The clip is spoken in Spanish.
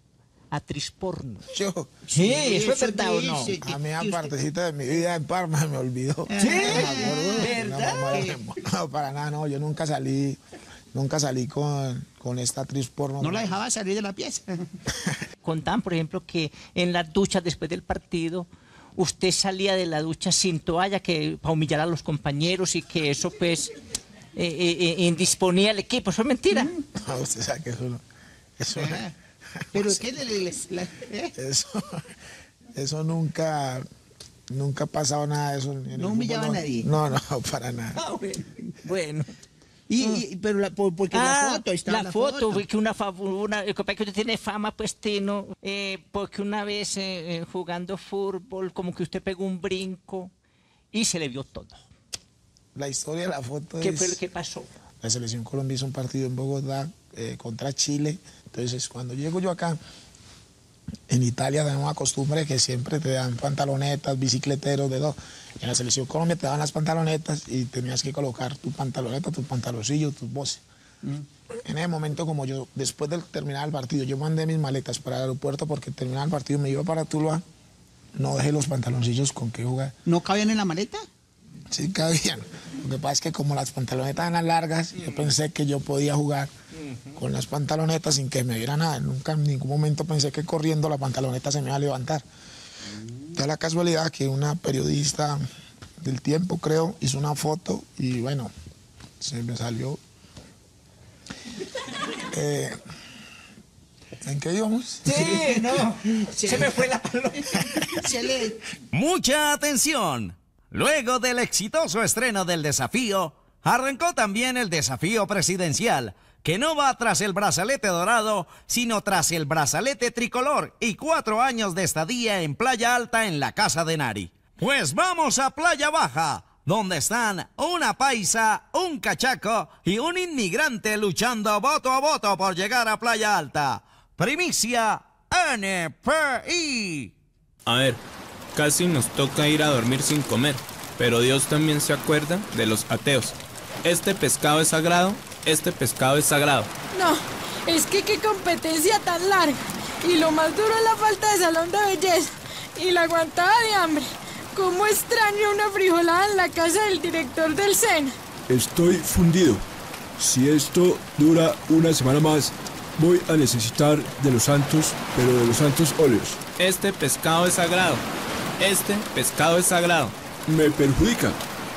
actriz porno. Yo. Sí, ¿eso es verdad o no? A mí, partecita de mi vida en Parma me olvidó. ¿Sí? Me una ¿Verdad? No, para nada, no. Yo nunca salí, nunca salí con, con esta actriz porno. No la dejaba salir de la pieza. Contaban, por ejemplo, que en las duchas después del partido usted salía de la ducha sin toalla que para humillar a los compañeros y que eso pues eh, eh, eh, indisponía al equipo. ¿Eso es mentira? No, usted sabe que eso no. Eso, Pero es que le- le- la- ¿eh? eso, eso nunca, nunca ha pasado nada de eso. No humillaba a nadie. No, no, para nada. Ah, bueno. bueno. Y, y- pero la, por- porque Ah, la foto, ahí está la, la, foto, fue que una, una el que usted tiene fama, pues Tino, eh, porque una vez eh, eh, jugando fútbol, como que usted pegó un brinco y se le vio todo. La historia de la foto ¿Qué es... fue lo que pasó? La selección Colombia hizo un partido en Bogotá eh, contra Chile. Entonces, cuando llego yo acá, en Italia tenemos la costumbre que siempre te dan pantalonetas, bicicleteros, de dos. En la selección Colombia te daban las pantalonetas y tenías que colocar tu pantaloneta, tu pantaloncillo, tus voces. En ese momento, como yo, después de terminar el partido, yo mandé mis maletas para el aeropuerto porque terminaba el partido, me iba para Tuluá, no dejé los pantaloncillos con que jugar. ¿No cabían en la maleta? Sí cabían. Lo que pasa es que como las pantalonetas eran largas, yo pensé que yo podía jugar con las pantalonetas sin que me viera nada. Nunca en ningún momento pensé que corriendo la pantaloneta se me iba a levantar. Da la casualidad que una periodista del tiempo, creo, hizo una foto y bueno, se me salió. Eh, ¿En qué íbamos? Sí, no. Se me fue la paloma. Mucha atención. Luego del exitoso estreno del desafío, arrancó también el desafío presidencial, que no va tras el brazalete dorado, sino tras el brazalete tricolor y cuatro años de estadía en Playa Alta en la casa de Nari. Pues vamos a Playa Baja, donde están una paisa, un cachaco y un inmigrante luchando voto a voto por llegar a Playa Alta. Primicia NPI. A ver, casi nos toca ir a dormir sin comer, pero Dios también se acuerda de los ateos. Este pescado es sagrado, este pescado es sagrado. No, es que qué competencia tan larga. Y lo más duro es la falta de salón de belleza. Y la aguantada de hambre. ¿Cómo extraño una frijolada en la casa del director del SENA? Estoy fundido. Si esto dura una semana más, voy a necesitar de los santos, pero de los santos óleos. Este pescado es sagrado, este pescado es sagrado. Me perjudica